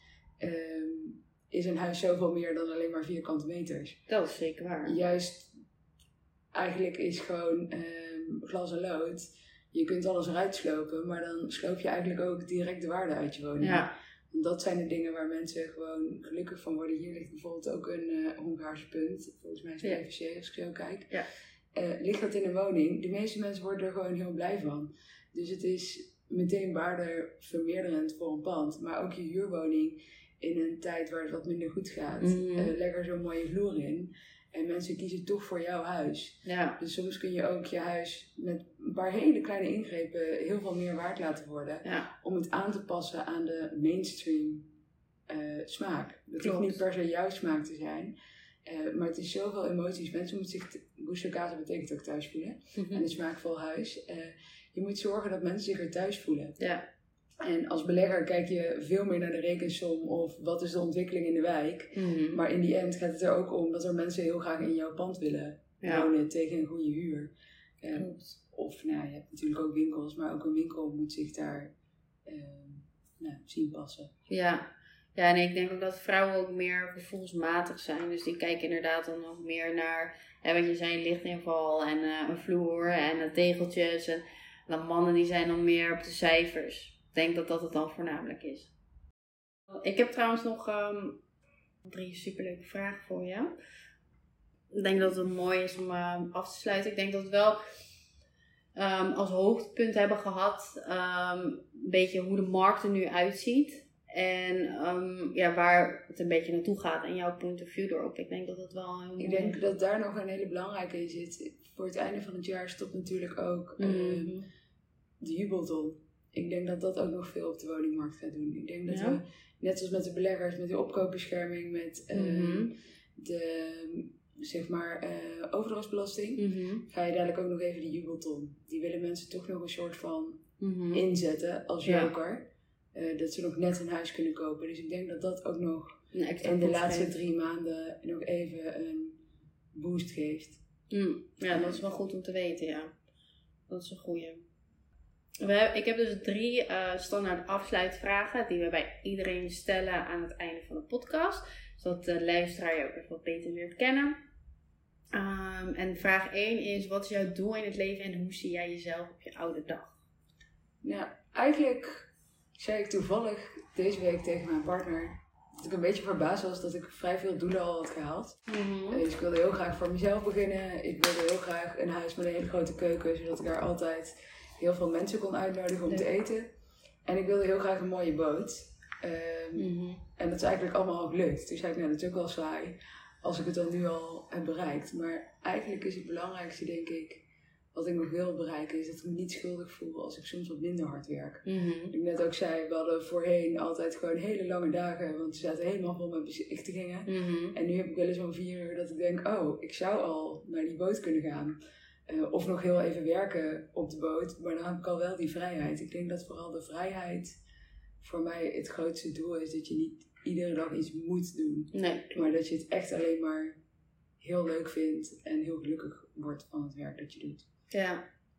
ehm, is een huis zoveel meer dan alleen maar vierkante meters. dat is zeker waar. Juist, eigenlijk is gewoon ehm, glas en lood. Je kunt alles eruit slopen, maar dan sloop je eigenlijk ook direct de waarde uit je woning. Ja, Want dat zijn de dingen waar mensen gewoon gelukkig van worden. Hier ligt bijvoorbeeld ook een eh Hongaarse punt. Volgens mij is het Ja. PVC als ik zo kijk. Ja. Eh, ligt dat in een woning? De meeste mensen worden er gewoon heel blij van. Dus het is meteen waardevermeerderend voor een pand. Maar ook je huurwoning in een tijd waar het wat minder goed gaat. Mhm. eh, leg er zo'n mooie vloer in. En mensen kiezen toch voor jouw huis. ja, Dus soms kun je ook je huis met een paar hele kleine ingrepen heel veel meer waard laten worden ja, om het aan te passen aan de mainstream eh, smaak. Het hoeft niet per se jouw smaak te zijn. eh, maar het is zoveel emoties. Mensen moeten zich... Gusto betekent ook thuis voelen. En een smaakvol huis. Eh, je moet zorgen dat mensen zich er thuis voelen. ja, En als belegger kijk je veel meer naar de rekensom of wat is de ontwikkeling in de wijk. Mhm. Maar in die end gaat het er ook om dat er mensen heel graag in jouw pand willen ja. wonen tegen een goede huur. Of nou, je hebt natuurlijk ook winkels, maar ook een winkel moet zich daar eh, nou, zien passen. Ja, Ja, en ik denk ook dat vrouwen ook meer gevoelsmatig zijn. Dus die kijken inderdaad dan ook meer naar, hè, wat je zei, lichtinval en eh, een vloer en uh, tegeltjes. En dan mannen die zijn dan meer op de cijfers. Ik denk dat dat het dan voornamelijk is. Ik heb trouwens nog um, drie superleuke vragen voor je. Ik denk dat het mooi is om uh, af te sluiten. Ik denk dat we wel um, als hoogtepunt hebben gehad um, een beetje hoe de markt er nu uitziet. En um, ja, waar het een beetje naartoe gaat en jouw point of view erop. Ik denk dat dat wel heel Ik denk dat daar nog een hele belangrijke in zit. Voor het einde van het jaar stopt natuurlijk ook mm de jubelton. Ik denk dat dat ook nog veel op de woningmarkt gaat doen. Ik denk dat ja. we, net zoals met de beleggers, met de opkoopbescherming, met uh, mm -hmm. de zeg maar uh, overdrachtsbelasting, mm -hmm. ga je dadelijk ook nog even de jubelton. Die willen mensen toch nog een soort van inzetten als joker. Uh, dat ze nog net een huis kunnen kopen. Dus ik denk dat dat ook nog in de laatste drie maanden nog even een boost geeft. Mm, ja, dat is wel goed om te weten, ja. Dat is een goeie. We ik heb dus drie uh, standaard afsluitvragen die we bij iedereen stellen aan het einde van de podcast. Zodat de luisteraar je ook even wat beter leert kennen. Um, en vraag 1 is, wat is jouw doel in het leven en hoe zie jij jezelf op je oude dag? Ja, eigenlijk zei ik toevallig deze week tegen mijn partner dat ik een beetje verbaasd was dat ik vrij veel doelen al had gehaald. Mm-hmm. Dus ik wilde heel graag voor mezelf beginnen. Ik wilde heel graag een huis met een hele grote keuken, zodat ik daar altijd heel veel mensen kon uitnodigen om te eten. En ik wilde heel graag een mooie boot. Um, mm-hmm. En dat is eigenlijk allemaal al gelukt. Toen zei ik, nou dat is ook wel saai als ik het dan nu al heb bereikt. Maar eigenlijk is het belangrijkste, denk ik, wat ik nog wil bereiken, is dat ik me niet schuldig voel als ik soms wat minder hard werk. Mm-hmm. Ik net ook zei, we hadden voorheen altijd gewoon hele lange dagen, want ze zaten helemaal vol met bezichtigingen. Mm-hmm. En nu heb ik wel eens om vier uur dat ik denk, oh, ik zou al naar die boot kunnen gaan. Uh, of nog heel even werken op de boot, maar dan heb ik al wel die vrijheid. Ik denk dat vooral de vrijheid voor mij het grootste doel is, dat je niet iedere dag iets moet doen. Nee. Maar dat je het echt alleen maar heel leuk vindt en heel gelukkig wordt van het werk dat je doet. Ja,